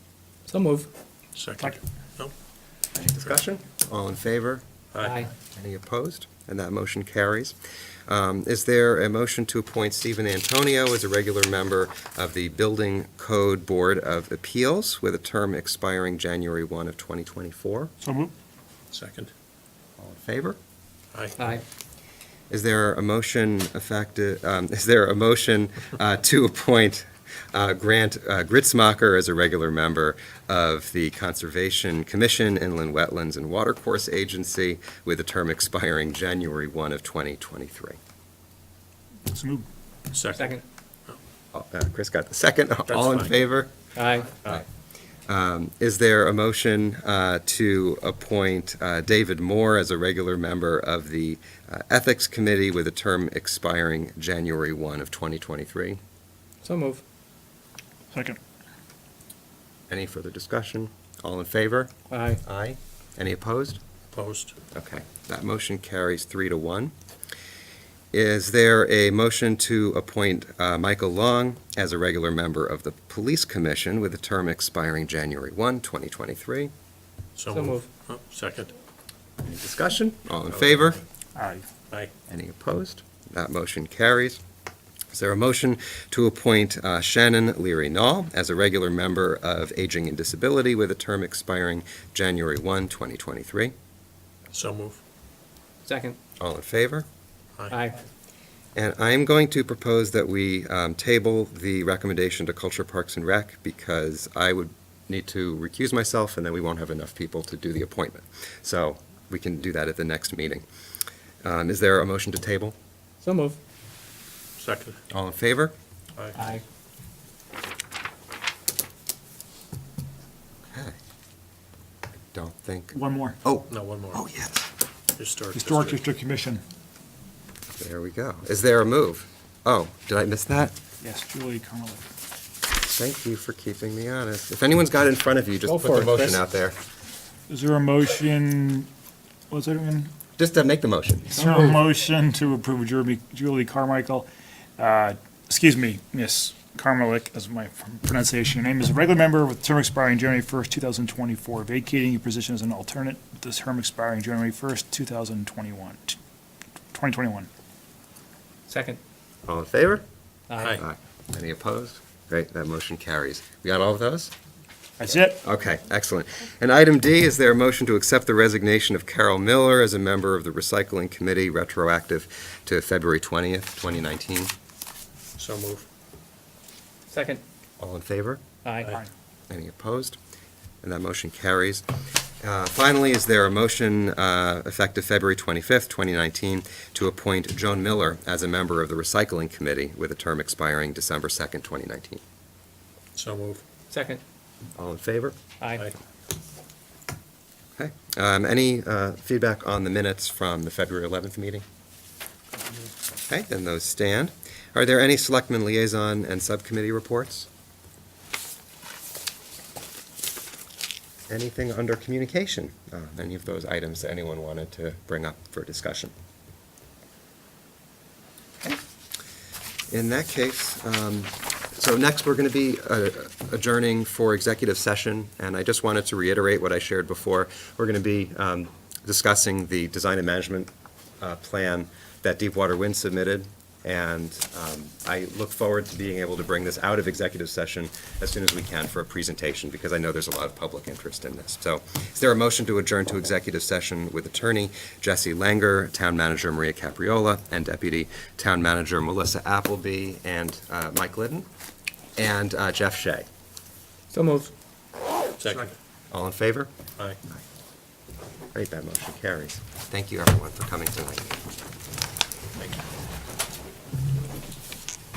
So move. Second. Discussion? All in favor? Aye. Any opposed? And that motion carries. Um, Is there a motion to appoint Stephen Antonio as a regular member of the Building Code Board of Appeals with a term expiring January 1 of 2024? Second. All in favor? Aye. Aye. Is there a motion effective, um, is there a motion uh, to appoint uh, Grant uh, Gritzmacher as a regular member of the Conservation Commission, Inland Wetlands and Watercourse Agency with a term expiring January 1 of 2023? So moved. Second. Second. Uh, Chris got the second. All in fine. favor? Aye. Um, Is there a motion uh, to appoint uh, David Moore as a regular member of the uh, Ethics Committee with a term expiring January 1 of 2023? So move. Second. Any further discussion? All in favor? Aye. Aye. Any opposed? Opposed? Okay, that motion carries three to one. Is there a motion to appoint uh, Michael Long as a regular member of the Police Commission with a term expiring January 1, 2023? So moved. Oh, Second. Any discussion? All in favor? Aye. Aye. Any opposed? That motion carries. Is there a motion to appoint uh, Shannon Leary Knoll as a regular member of Aging and Disability with a term expiring January 1, 2023? So moved. Second. All in favor? Aye. And I'm going to propose that we um, table the recommendation to Culture Parks and Rec because I would need to recuse myself and then we won't have enough people to do the appointment. So we can do that at the next meeting. Um, Is there a motion to table? So move. Second. All in favor? Aye. Okay. I Don't think, One more. oh, No, one more. oh, yes, Historic Historic District. District Commission. there we go. Is there a move? Oh, did I miss that? Yes, Julie Connolly. Thank you for keeping me honest. If anyone's got it in front of you, just Go put for the it, motion Chris. out there. Is there a motion, was it in? Just to make the motion. Is there a motion to approve Jeremy- Julie Carmichael, uh, excuse me, Miss Carmelik, as my pronunciation, your name is a regular member with term expiring January 1st, 2024, vacating your position as an alternate with this term expiring January 1st, 2021, 2021. Second. All in favor? Aye. Aye. Any opposed? Great, that motion carries. We got all of those? That's it. Okay, excellent. And item D, is there a motion to accept the resignation of Carol Miller as a member of the Recycling Committee retroactive to February 20th, 2019? So moved. Second. All in favor? Aye. Any opposed? And that motion carries. Uh, Finally, is there a motion uh, effective February 25th, 2019, to appoint Joan Miller as a member of the Recycling Committee with a term expiring December 2nd, 2019? So moved. Second. All in favor? Aye. Okay. Um, Any uh, feedback on the minutes from the February 11th meeting? Okay, then those stand. Are there any selectmen liaison and subcommittee reports? Anything under communication? Uh, Any of those items that anyone wanted to bring up for discussion? Okay. In that case, um, so next, we're going to be uh, adjourning for executive session, and I just wanted to reiterate what I shared before. We're going to be um, discussing the design and management uh, plan that Deepwater Wind submitted, and um, I look forward to being able to bring this out of executive session as soon as we can for a presentation, because I know there's a lot of public interest in this. So is there a motion to adjourn to executive session with attorney Jesse Langer, town manager Maria Capriola, and deputy town manager Melissa Appleby, and uh, Mike Liddon? and uh, Jeff Shea. So move. Second. All in favor? Aye. Great, that motion carries. Thank you, everyone, for coming tonight. Thank